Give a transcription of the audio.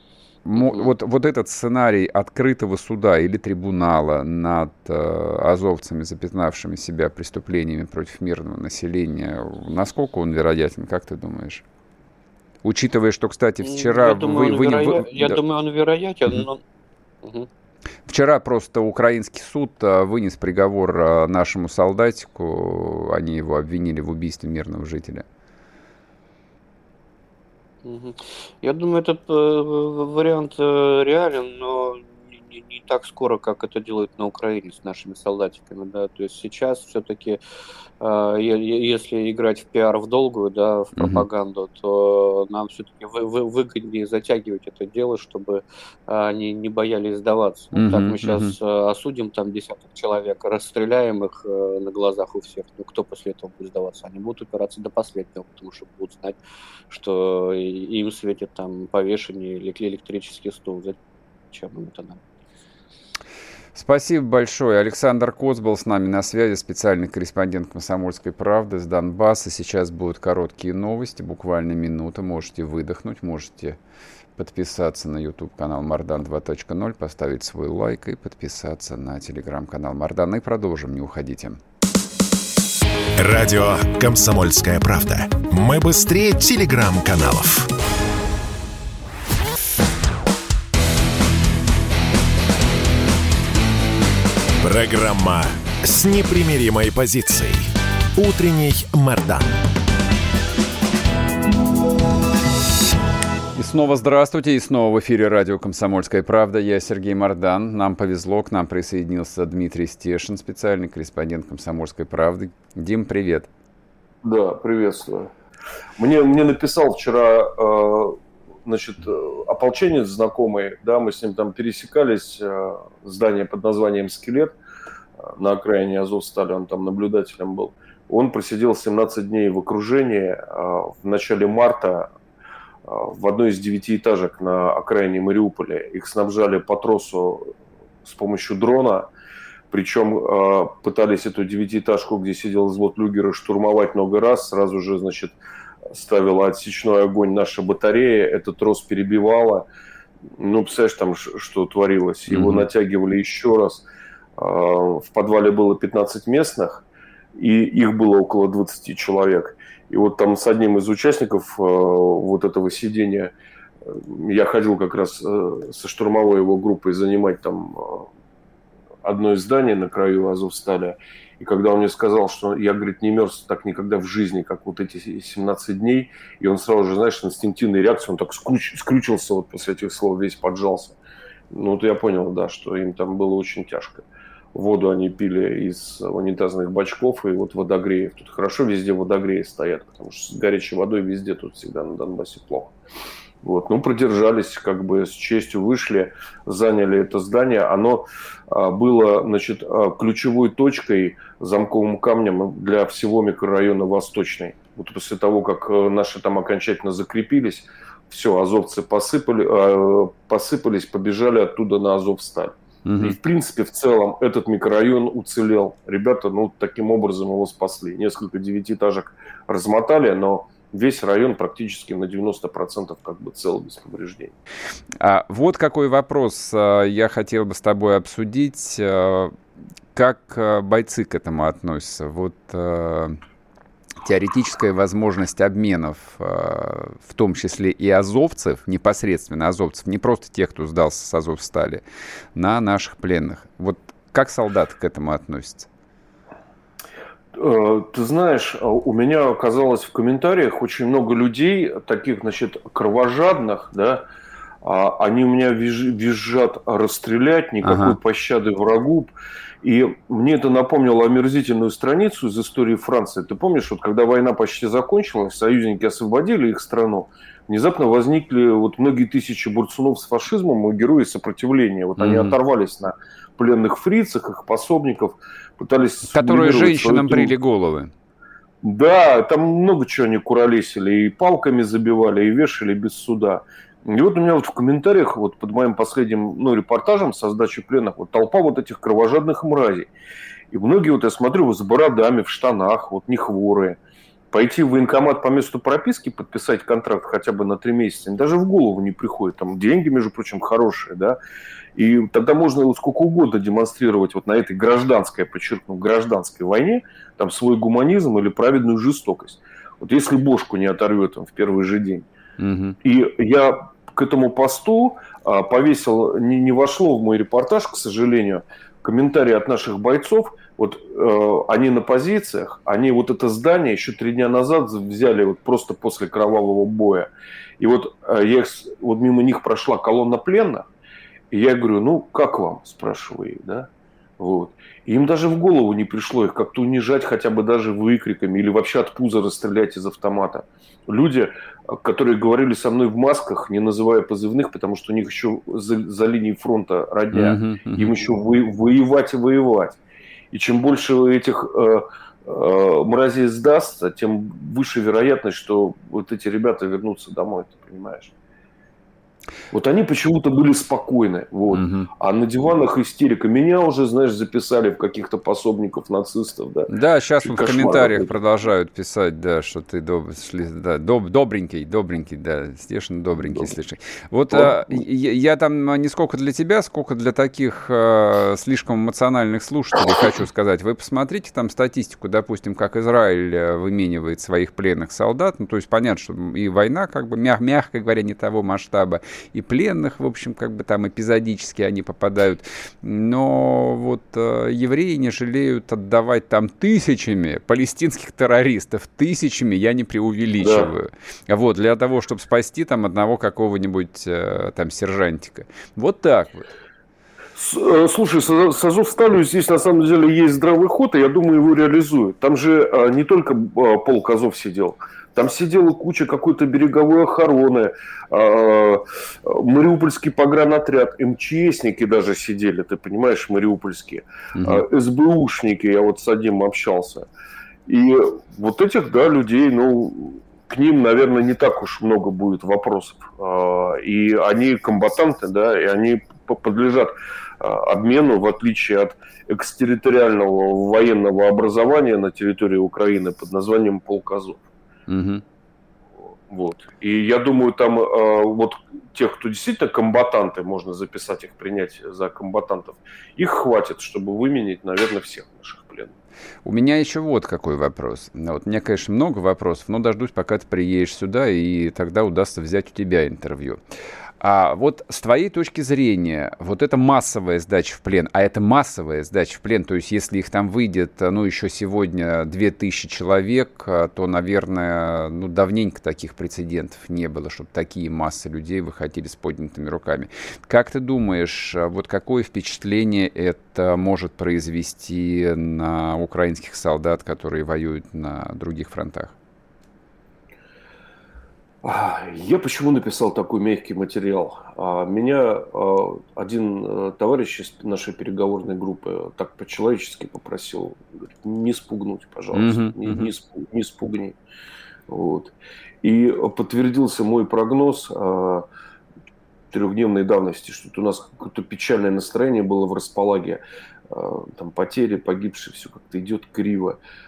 вот, вот этот сценарий открытого суда или трибунала над э, азовцами, запятнавшими себя преступлениями против мирного населения, насколько он вероятен, как ты думаешь? Учитывая, что, кстати, вчера... Я думаю, вы, вы, вероя... вы, Я да. думаю он вероятен, но... Угу. Вчера просто украинский суд э, вынес приговор э, нашему солдатику, они его обвинили в убийстве мирного жителя. Я думаю, этот э, вариант э, реален, но не, не так скоро, как это делают на Украине с нашими солдатиками, да, то есть сейчас все-таки, э, если играть в пиар в долгую, да, в пропаганду, mm-hmm. то нам все-таки вы, вы, выгоднее затягивать это дело, чтобы они не боялись сдаваться. Mm-hmm. Так мы сейчас mm-hmm. осудим там десяток человек, расстреляем их э, на глазах у всех, ну кто после этого будет сдаваться? Они будут упираться до последнего, потому что будут знать, что им светит там повешение или электрический стул. Зачем им это надо? Спасибо большое. Александр Коц был с нами на связи, специальный корреспондент «Комсомольской правды» с Донбасса. Сейчас будут короткие новости, буквально минута. Можете выдохнуть, можете подписаться на YouTube-канал Мардан 2.0, поставить свой лайк и подписаться на телеграм-канал Мардан. И продолжим, не уходите. Радио «Комсомольская правда». Мы быстрее телеграм-каналов. Программа с непримиримой позицией. Утренний Мардан. И снова здравствуйте, и снова в эфире радио «Комсомольская правда». Я Сергей Мордан. Нам повезло, к нам присоединился Дмитрий Стешин, специальный корреспондент «Комсомольской правды». Дим, привет. Да, приветствую. Мне, мне написал вчера э, значит, э, ополченец знакомый, да, мы с ним там пересекались, э, здание под названием «Скелет» э, на окраине Азовстали, он там наблюдателем был. Он просидел 17 дней в окружении в начале марта в одной из девятиэтажек на окраине Мариуполя. Их снабжали по тросу с помощью дрона, причем пытались эту девятиэтажку, где сидел взвод Люгера, штурмовать много раз, сразу же, значит, ставила отсечной огонь наша батарея, этот трос перебивала. Ну, представляешь, там что творилось. Его mm-hmm. натягивали еще раз. А, в подвале было 15 местных, и их было около 20 человек. И вот там с одним из участников а, вот этого сидения я ходил как раз э, со штурмовой его группой занимать там одно из зданий на краю Азовстали. И когда он мне сказал, что я, говорит, не мерз так никогда в жизни, как вот эти 17 дней, и он сразу же, знаешь, инстинктивной реакцией, он так скруч, скрючился вот после этих слов, весь поджался. Ну, вот я понял, да, что им там было очень тяжко. Воду они пили из унитазных бачков и вот водогреев. Тут хорошо везде водогреи стоят, потому что с горячей водой везде тут всегда на Донбассе плохо. Вот, ну, продержались, как бы с честью вышли, заняли это здание. Оно а, было, значит, а, ключевой точкой, замковым камнем для всего микрорайона Восточный. Вот после того, как э, наши там окончательно закрепились, все, азовцы посыпали, а, посыпались, побежали оттуда на Азовсталь. Угу. И, в принципе, в целом этот микрорайон уцелел. Ребята, ну, таким образом его спасли. Несколько девятиэтажек размотали, но весь район практически на 90% как бы цел без повреждений. А, вот какой вопрос а, я хотел бы с тобой обсудить. А, как а, бойцы к этому относятся? Вот теоретическая возможность обменов, в том числе и азовцев, непосредственно азовцев, не просто тех, кто сдался с Азовстали, на наших пленных. Вот как солдаты к этому относятся? Э, ты знаешь, у меня оказалось в комментариях очень много людей, таких, значит, кровожадных, да, а они у меня визжат расстрелять, никакой ага. пощады врагу. И мне это напомнило омерзительную страницу из истории Франции. Ты помнишь, вот когда война почти закончилась, союзники освободили их страну, внезапно возникли вот многие тысячи бурцунов с фашизмом и герои сопротивления. Вот mm-hmm. они оторвались на пленных фрицах, их пособников, пытались... Которые женщинам брили головы. Да, там много чего они куролесили, и палками забивали, и вешали без суда. И вот у меня вот в комментариях, вот под моим последним ну, репортажем со сдачи пленных, вот толпа вот этих кровожадных мразей. И многие, вот я смотрю, с бородами, в штанах, вот не хворые. Пойти в военкомат по месту прописки, подписать контракт хотя бы на три месяца, им даже в голову не приходит. Там деньги, между прочим, хорошие, да. И тогда можно вот сколько угодно демонстрировать вот на этой гражданской, подчеркну, гражданской войне, там свой гуманизм или праведную жестокость. Вот если бошку не оторвет он в первый же день. Угу. И я к этому посту а, повесил, не, не вошло в мой репортаж, к сожалению, комментарии от наших бойцов. Вот э, они на позициях, они вот это здание еще три дня назад взяли вот просто после кровавого боя. И вот э, я вот мимо них прошла колонна пленных, и я говорю, ну, как вам, спрашиваю их, да? Вот. И им даже в голову не пришло их как-то унижать хотя бы даже выкриками или вообще от пуза расстрелять из автомата. Люди, которые говорили со мной в масках, не называя позывных, потому что у них еще за, за линией фронта родня, uh-huh, uh-huh. им еще вы, воевать и воевать. И чем больше этих э, э, мразей сдастся, тем выше вероятность, что вот эти ребята вернутся домой, ты понимаешь? Вот они почему-то были спокойны. Вот. Угу. А на диванах истерика. Меня уже, знаешь, записали в каких-то пособников нацистов. Да, да сейчас в комментариях это. продолжают писать, да, что ты доб, да, доб, добренький, добренький, да, Стешин добренький, Доб... слышишь. Вот. А, я, я там не сколько для тебя, сколько для таких а, слишком эмоциональных слушателей хочу сказать. Вы посмотрите там статистику, допустим, как Израиль э, выменивает своих пленных солдат. Ну, то есть понятно, что и война, как бы, мяг, мягко говоря, не того масштаба и пленных, в общем, как бы там эпизодически они попадают. Но вот э, евреи не жалеют отдавать там тысячами палестинских террористов, тысячами, я не преувеличиваю. Да. Вот, для того, чтобы спасти там одного какого-нибудь э, там сержантика. Вот так вот. Э, слушай, с Азовсталью здесь на самом деле есть здравый ход, и я думаю, его реализуют. Там же э, не только э, полк Азов сидел. Там сидела куча какой-то береговой охраны, э, Мариупольский погранотряд, МЧСники даже сидели, ты понимаешь, мариупольские, угу. СБУшники, я вот с одним общался. И вот этих, да, людей, ну, к ним, наверное, не так уж много будет вопросов. И они комбатанты, да, и они подлежат обмену, в отличие от экстерриториального военного образования на территории Украины под названием Полк Азов. Угу. Вот. И я думаю, там э, вот тех, кто действительно комбатанты, можно записать их, принять за комбатантов, их хватит, чтобы выменить, наверное, всех наших пленных. У меня еще вот какой вопрос. Вот, меня, конечно, много вопросов, но дождусь, пока ты приедешь сюда, и тогда удастся взять у тебя интервью. А вот с твоей точки зрения, вот это массовая сдача в плен, а это массовая сдача в плен, то есть если их там выйдет, ну, еще сегодня 2000 человек, то, наверное, ну, давненько таких прецедентов не было, чтобы такие массы людей выходили с поднятыми руками. Как ты думаешь, вот какое впечатление это может произвести на украинских солдат, которые воюют на других фронтах? Я почему написал такой мягкий материал? А, меня а, один э, товарищ из нашей переговорной группы так по-человечески попросил, говорит, не спугнуть, пожалуйста, uh-huh, не, не, спуг, не спугни. Вот. И подтвердился мой прогноз а, трехдневной давности, что у нас какое-то печальное настроение было в располаге, там потери, погибшие, все как-то идет криво.